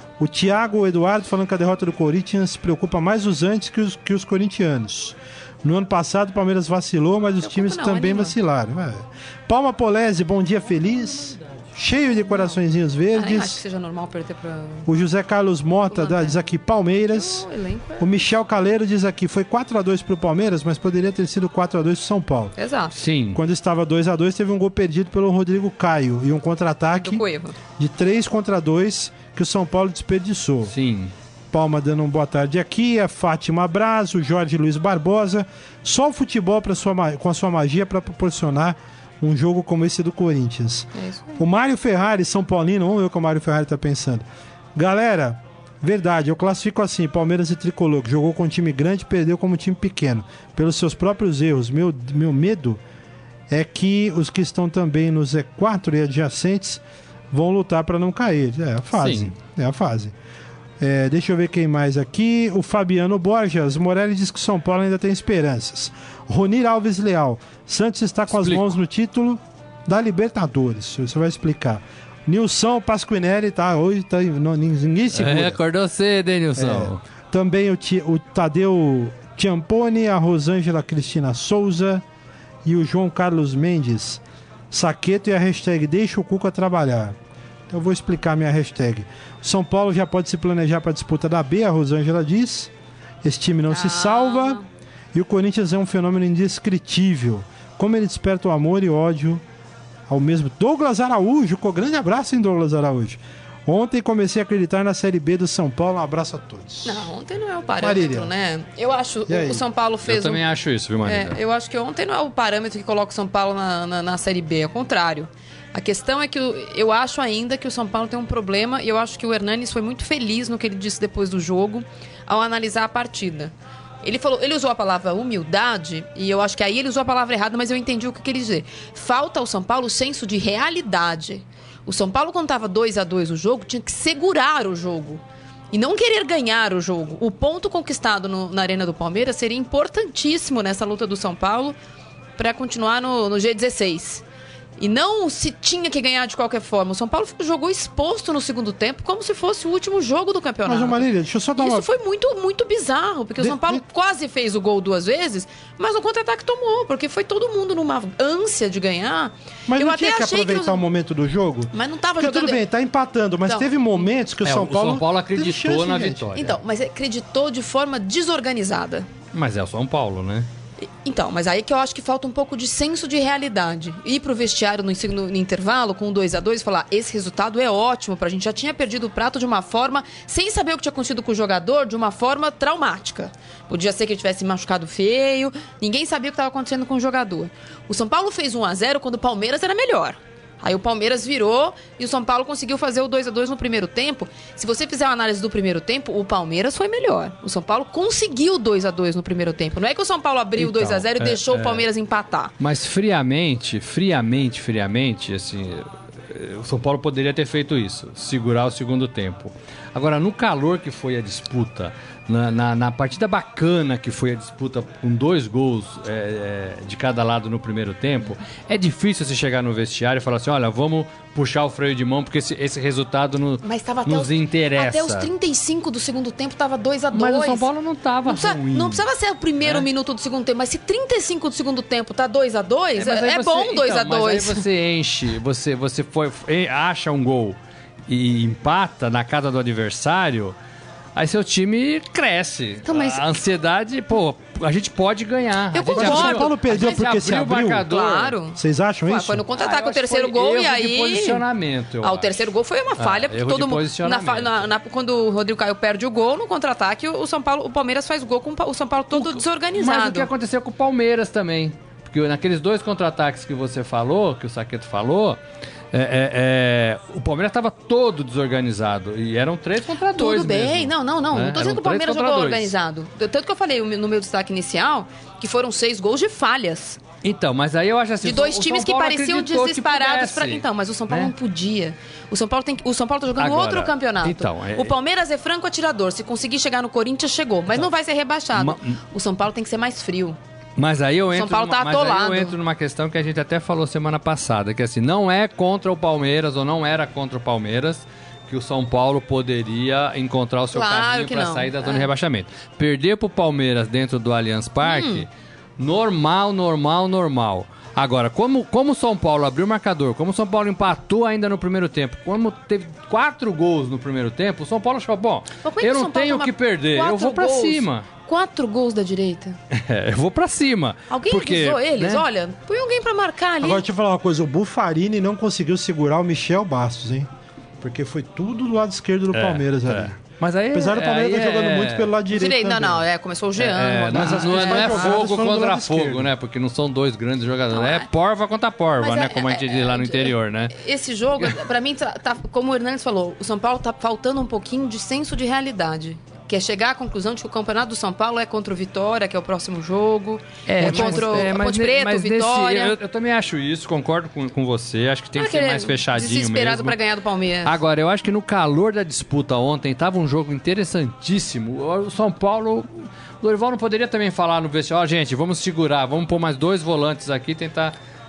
O Thiago Eduardo falando que a derrota do Corinthians preocupa mais os antes que os, que os corintianos. No ano passado o Palmeiras vacilou, mas os Preocupa times não, também anima. vacilaram. É. Palma Polese, bom dia feliz. Cheio de coraçõezinhos Ah, nem acho que verdes. seja normal perder pra. O José Carlos Mota da- diz aqui Palmeiras. O é. O Michel Caleiro diz aqui, foi 4x2 pro Palmeiras, mas poderia ter sido 4x2 pro São Paulo. Exato. Sim. Quando estava 2x2, teve um gol perdido pelo Rodrigo Caio e um contra-ataque de 3 contra 2 que o São Paulo desperdiçou. Sim. Palma dando um boa tarde aqui, a Fátima Brazo, Jorge Luiz Barbosa. Só o futebol pra sua, com a sua magia para proporcionar um jogo como esse do Corinthians. É isso aí. O Mário Ferrari, São Paulino, vamos ver o que o Mário Ferrari tá pensando. Galera, verdade, eu classifico assim: Palmeiras e Tricolor, que jogou com um time grande e perdeu como um time pequeno, pelos seus próprios erros. Meu, meu medo é que os que estão também no Z4 e adjacentes vão lutar para não cair. É a fase. Sim. É a fase. É, deixa eu ver quem mais aqui. O Fabiano Borges. Morelli diz que o São Paulo ainda tem esperanças. Ronir Alves Leal. Santos está com Explico. as mãos no título da Libertadores. Você vai explicar. Nilson Pasquinelli tá hoje, tá, não, ninguém segura. É, acordou cedo, hein, Nilson? Também o, o Tadeu Ciampone, a Rosângela Cristina Souza e o João Carlos Mendes. Saqueto e a hashtag Deixa o Cuca trabalhar. Então eu vou explicar minha hashtag. São Paulo já pode se planejar para a disputa da B, a Rosângela diz. Esse time não se Ah. salva. E o Corinthians é um fenômeno indescritível. Como ele desperta o amor e ódio ao mesmo. Douglas Araújo, com grande abraço, hein, Douglas Araújo. Ontem comecei a acreditar na Série B do São Paulo. Um abraço a todos. Não, ontem não é o parâmetro, Marília. né? Eu acho o São Paulo fez Eu também um... acho isso, viu, Marília? É, eu acho que ontem não é o parâmetro que coloca o São Paulo na, na, na Série B, ao contrário. A questão é que o- eu acho ainda que o São Paulo tem um problema e eu acho que o Hernanes foi muito feliz no que ele disse depois do jogo ao analisar a partida. Ele falou, ele usou a palavra humildade e eu acho que aí ele usou a palavra errada, mas eu entendi o que queria dizer. Falta ao São Paulo o senso de realidade. O São Paulo quando estava 2 a 2 o jogo tinha que segurar o jogo e não querer ganhar o jogo. O ponto conquistado no- na Arena do Palmeiras seria importantíssimo nessa luta do São Paulo para continuar no, no G16. E não se tinha que ganhar de qualquer forma. O São Paulo jogou exposto no segundo tempo, como se fosse o último jogo do campeonato. Mas, Marília, deixa eu só dar Isso uma. foi muito, muito bizarro, porque De- o São Paulo de- quase fez o gol duas vezes, mas no contra-ataque tomou, porque foi todo mundo numa ânsia de ganhar. Mas Eu não até tinha que achei aproveitar os- o momento do jogo? Mas não tava Porque jogando. tudo bem, tá empatando, mas Então- teve momentos que o É, São o Paulo. São Paulo acreditou chance, na gente. vitória. Então, mas acreditou de forma desorganizada. Mas é o São Paulo, né? Então, mas aí que eu acho que falta um pouco de senso de realidade. Ir pro vestiário no, ensino- no intervalo com 2 a 2 e falar: esse resultado é ótimo pra gente. Já tinha perdido o prato de uma forma, sem saber o que tinha acontecido com o jogador, de uma forma traumática. Podia ser que ele tivesse machucado feio, ninguém sabia o que estava acontecendo com o jogador. O São Paulo fez 1 a 0 quando o Palmeiras era melhor. Aí o Palmeiras virou e o São Paulo conseguiu fazer o 2 a 2 no primeiro tempo. Se você fizer uma análise do primeiro tempo, o Palmeiras foi melhor. O São Paulo conseguiu o 2 a 2 no primeiro tempo. Não é que o São Paulo abriu o Então, 2 a 0 e é, deixou é. o Palmeiras empatar. Mas friamente, friamente, friamente, assim, eh, o São Paulo poderia ter feito isso, segurar o segundo tempo. Agora, no calor que foi a disputa, na, na, na partida bacana que foi a disputa com dois gols eh, eh, de cada lado no primeiro tempo, é difícil você chegar no vestiário e falar assim, olha, vamos puxar o freio de mão porque esse, esse resultado no- Mas estava até nos os, interessa. Até os 35 do segundo tempo tava 2 a 2 Mas o São Paulo não estava não, precisa- ruim. não precisava ser o primeiro né? minuto do segundo tempo, mas se 35 do segundo tempo tá 2 a 2 é, é você- bom 2 a então, 2 Mas aí você enche, você, você foi, acha um gol e empata na casa do adversário. Aí seu time cresce. Então, mas- A ansiedade, pô, a gente pode ganhar. Eu concordo. O São Paulo perdeu porque se abriu o abriu? marcador. Claro. Vocês acham Ué, isso? foi no Ah, contra-ataque eu o terceiro gol erro e de aí. posicionamento, Ah, o terceiro gol foi uma falha, porque erro todo mundo. Na, na- na- quando o Rodrigo Caio perde o gol, no contra-ataque, o São Paulo, o Palmeiras faz gol com o o São Paulo todo Mas o desorganizado. que aconteceu com o Palmeiras também? Porque naqueles dois contra-ataques que você falou, que o Saqueto falou, é, é, é, o Palmeiras estava todo desorganizado. E eram três contra dois. Tudo bem, mesmo, não, não, não. né? Não tô Eram dizendo que o Palmeiras jogou dois. organizado. Tanto que eu falei no meu destaque inicial que foram seis gols de falhas. Então, mas aí eu acho assim. De dois times que pareciam disparados para. Então, mas o São Paulo né? não podia. O São Paulo tem o São Paulo tá jogando Agora, outro campeonato. então, é- o Palmeiras é franco atirador. Se conseguir chegar no Corinthians, chegou. Mas não vai ser rebaixado. Ma- O São Paulo tem que ser mais frio. Mas aí eu São entro, Paulo numa, tá mas aí eu entro numa questão que a gente até falou semana passada, que assim, não é contra o Palmeiras ou não era contra o Palmeiras que o São Paulo poderia encontrar o seu Claro caminho para sair da zona É. de rebaixamento. Perder pro Palmeiras dentro do Allianz Parque, normal, normal, normal. Agora, como, como o São Paulo abriu o marcador, como o São Paulo empatou ainda no primeiro tempo, como teve quatro gols no primeiro tempo, o São Paulo achou, bom, é eu não São tenho o que perder, eu vou gols? cima. Quatro gols da direita. É, eu vou pra cima. Alguém porque, avisou eles? né? Olha, põe alguém pra marcar ali. Agora, deixa eu falar uma coisa. O Bufarini não conseguiu segurar o Michel Bastos, hein? Porque foi tudo do lado esquerdo do Palmeiras é. ali. Mas aí, Apesar do Palmeiras aí estar jogando é- muito pelo lado direito Direito, não, não, é, começou o Jean. É, Rodrigo. mas as não, é- não é fogo contra fogo, esquerdo. né? Porque não são dois grandes jogadores. Não, é é- porva contra porva, Mas né? é- Como a gente é- diz lá no é- interior, né? Esse jogo, pra mim, tá, tá- como o Hernandes falou, o São Paulo tá faltando um pouquinho de senso de realidade. Que é chegar à conclusão de que o campeonato do São Paulo é contra o Vitória, que é o próximo jogo. É, contra o é, Ponte Preta, o mas nesse- Vitória. eu, eu também acho isso, concordo com, com você. Acho que tem é que ser mais fechadinho Desesperado pra ganhar do Palmeiras. Agora, eu acho que no calor da disputa ontem tava um jogo interessantíssimo. O São Paulo. O Dorival não poderia também falar no vestiário, ó, gente, vamos segurar, vamos pôr mais dois volantes aqui e tentar